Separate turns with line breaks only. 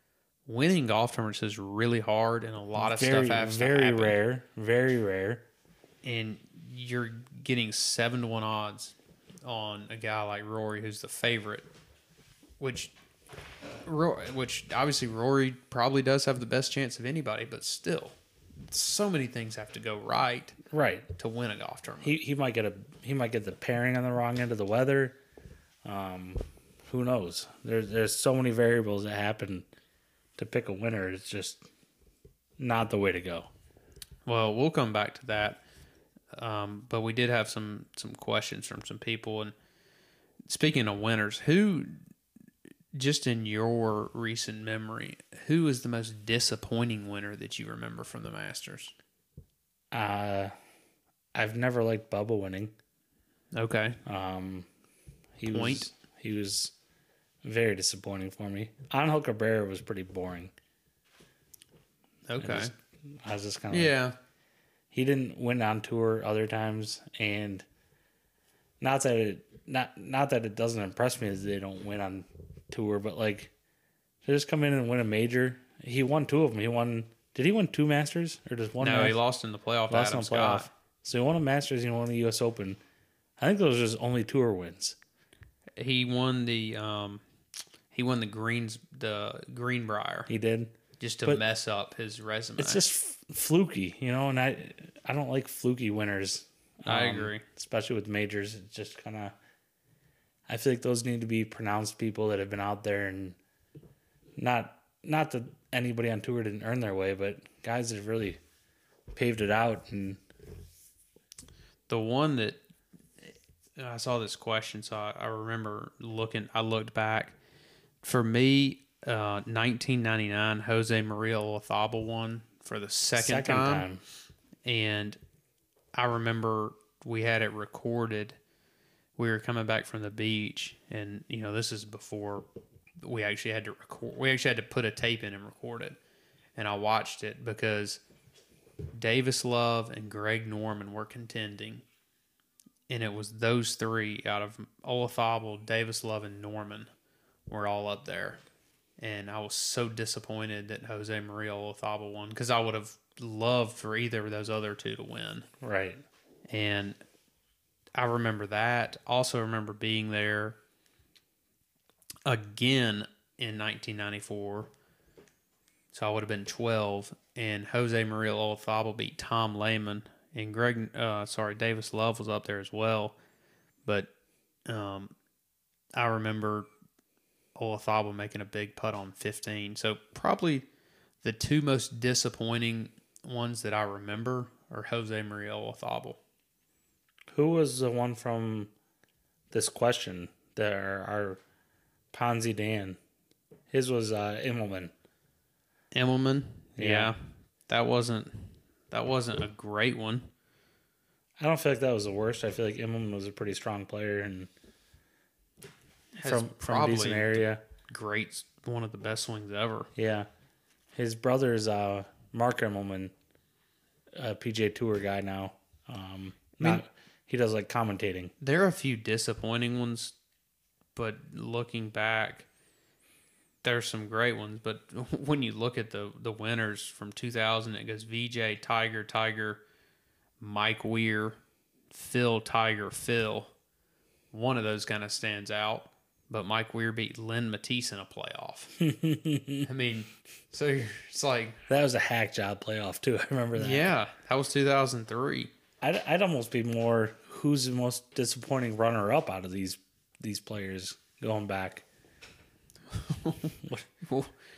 winning golf tournaments is really hard, and a lot of
very,
stuff has to
very
happen.
rare, very rare.
and you're getting seven to one odds on a guy like Rory, who's the favorite, which, Ro- which obviously Rory probably does have the best chance of anybody, but still, so many things have to go right
Right.
to win a golf tournament.
He he might get a he might get the pairing on the wrong end of the weather. Um, who knows? There's there's so many variables that happen to pick a winner. It's just not the way to go.
Well, we'll come back to that, um, but we did have some some questions from some people. And speaking of winners, who, just in your recent memory, who is the most disappointing winner that you remember from the Masters?
Uh, I've never liked Bubba winning.
Okay.
Um, he
Point.
was he was very disappointing for me. Angel Cabrera was pretty boring.
Okay.
I was just kind of
Yeah.
he didn't win on tour other times and not that it not not that it doesn't impress me that they don't win on tour but like to just come in and win a major he won two of them he won did he win two masters or just one
No, he
Masters?
lost in the playoff. to
Lost
Adam
in the
Scott.
playoff. so he won a masters and he won the us open i think those are his only tour wins
He won the um, He won the Greens the Greenbrier
He did.
just to
but
mess up his resume.
It's just f- fluky, you know, and I I don't like fluky winners. Um,
I agree.
especially with majors. It's just kind of. I feel like those need to be pronounced people that have been out there and not not that anybody on tour didn't earn their way, but guys that have really paved it out and
the one that uh, I saw this question, so I, I remember looking. I looked back. For me, uh, 1999, Jose Maria Lothaba won for the second,
second
time,
time.
and I remember we had it recorded. We were coming back from the beach, and you know this is before we actually had to record. We actually had to put a tape in and record it, and I watched it because Davis Love and Greg Norman were contending, and it was those three out of Olafable, Davis Love, and Norman were all up there. And I was so disappointed that Jose Maria Olafable won because I would have loved for either of those other two to win.
Right.
And I remember that. Also, remember being there again in 1994. So I would have been 12. And Jose Maria Olazabal beat Tom Lehman. And Greg, uh, sorry, Davis Love was up there as well. But um, I remember Olazabal making a big putt on 15. So probably the two most disappointing ones that I remember are Jose Maria Olazabal.
Who was the one from this question? There, our Ponzi Dan. His was uh, Immelman.
Immelman. Yeah.
Yeah.
That wasn't that wasn't a great one.
I don't feel like that was the worst. I feel like Immelman was a pretty strong player and
Has
from from a decent area.
great one of the best swings ever.
Yeah, his brother's uh, Mark Immelman, a PJ Tour guy now. Um, not he does like commentating.
There are a few disappointing ones, but looking back, there's some great ones. But when you look at the the winners from 2000, it goes VJ Tiger Tiger, Mike Weir, Phil Tiger Phil. One of those kind of stands out. But Mike Weir beat Lynn Matisse in a playoff. I mean, so you're- it's like,
That was a hack job playoff too. I remember that.
yeah, that was 2003.
I'd, I'd almost be more who's the most disappointing runner up out of these these players going back.
Well,